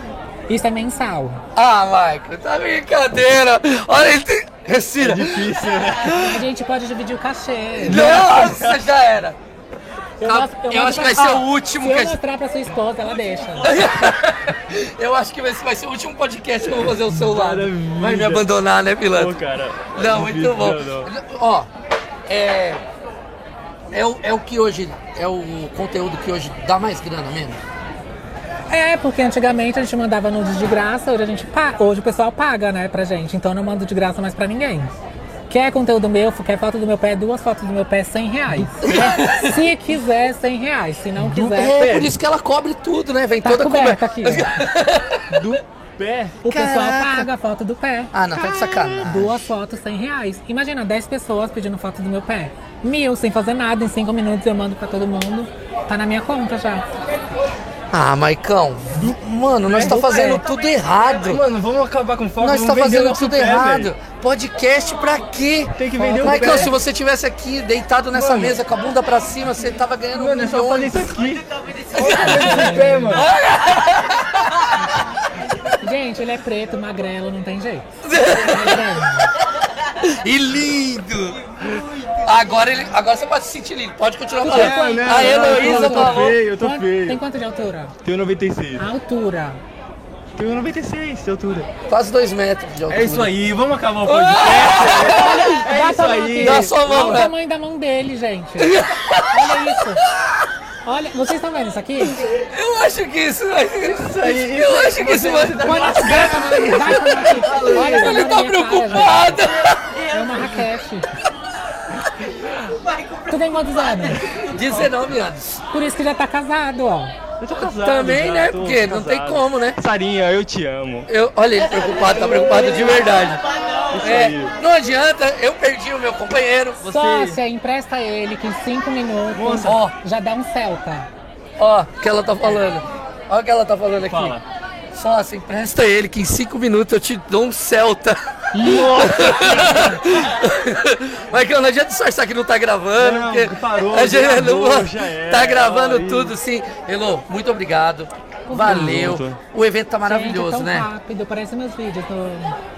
Isso é mensal. Ah, Maicon, tá brincadeira. Olha, ele tem. Respira. difícil, né? A gente pode dividir o cachê. Nossa, já era. Eu, Tá, mostro- eu mostro acho que pra- vai ser Ó, o último Se que a eu gente- mostrar pra sua esposa, ela deixa. Eu acho que esse vai ser o último podcast que eu vou fazer o celular. Vai me abandonar, né, Pilantra? Pô, cara. Não, muito bom. Não, Ó, é. É o, é o que hoje. É o conteúdo que hoje dá mais grana mesmo. É, porque antigamente a gente mandava nudes de graça, hoje a gente paga. Hoje o pessoal paga, né, pra gente. Então eu não mando de graça mais pra ninguém. Quer conteúdo meu, quer foto do meu pé, duas fotos do meu pé, 100 reais. Né? Se quiser, 100 reais. Se não quiser. É, por isso que ela cobre tudo, né? Vem Tá toda coberta coberta. aqui, Pé? O pessoal Caraca. paga a foto do pé. Ah, não, tá de sacanagem. Duas fotos, 100 reais. Imagina, 10 pessoas pedindo foto do meu pé. Mil, sem fazer nada, em 5 minutos eu mando pra todo mundo. Tá na minha conta já. Ah, Maicão. Mano, nós É, tá do fazendo pé. tudo errado. Ah, Mano, vamos acabar com foco. Nós vamos tá vender fazendo nosso tudo pé, errado. velho. Podcast pra quê? Tem que vender o Maicão, pé. se você tivesse aqui deitado nessa Mano. mesa com a bunda pra cima, você tava ganhando Mano, é milhões. só fazer isso aqui. Olha esse pé, mano. Gente, ele é preto, magrelo, não tem jeito. E lindo! Agora, ele, agora você pode se sentir lindo. Pode continuar É, Tu falando. tem quanto? a Ah, Heloísa eu tô falou. feio, eu tô Quanto- feio. Tem quanto de altura? Tenho 96. A altura. Tenho 96 de altura. Quase dois metros de altura. Ah! É isso aí, vamos acabar o podcast. Dá É isso sua mão aí. aqui. Dá sua mão, Olha né? o tamanho da mão dele, gente. Olha isso. Olha, vocês estão vendo isso aqui? Eu acho que isso vai. aí, tá eu isso acho que isso vai. aí. Olha, dá pra mão- dá pra mão aqui. Olha essa Ele mão tá na minha preocupado. cara, gente. É uma raquete. Tu tem quantos anos? 19 anos. Por isso que já tá casado, ó. Eu tô casado. Também, já, né? tô Porque não tem casado. como, né? Sarinha, eu te amo. Eu, olha, ele preocupado, tá preocupado de verdade. Isso É, aí. não adianta, eu perdi o meu companheiro. Você. Sócia, empresta ele que em 5 minutos Moça. Ó. já dá um Celta. Ó, o que ela tá falando. Ó, o que ela tá falando aqui. Fala. Só assim, presta ele que em cinco minutos eu te dou um Celta. Maicon, não adianta disfarçar que não tá gravando. Não, porque parou, a gente gravou, não- já era, tá gravando ó, aí. tudo sim. Elô, muito obrigado. Valeu. Muito. O evento tá Gente, é maravilhoso, tão né? rápido, parece meus vídeos. tô-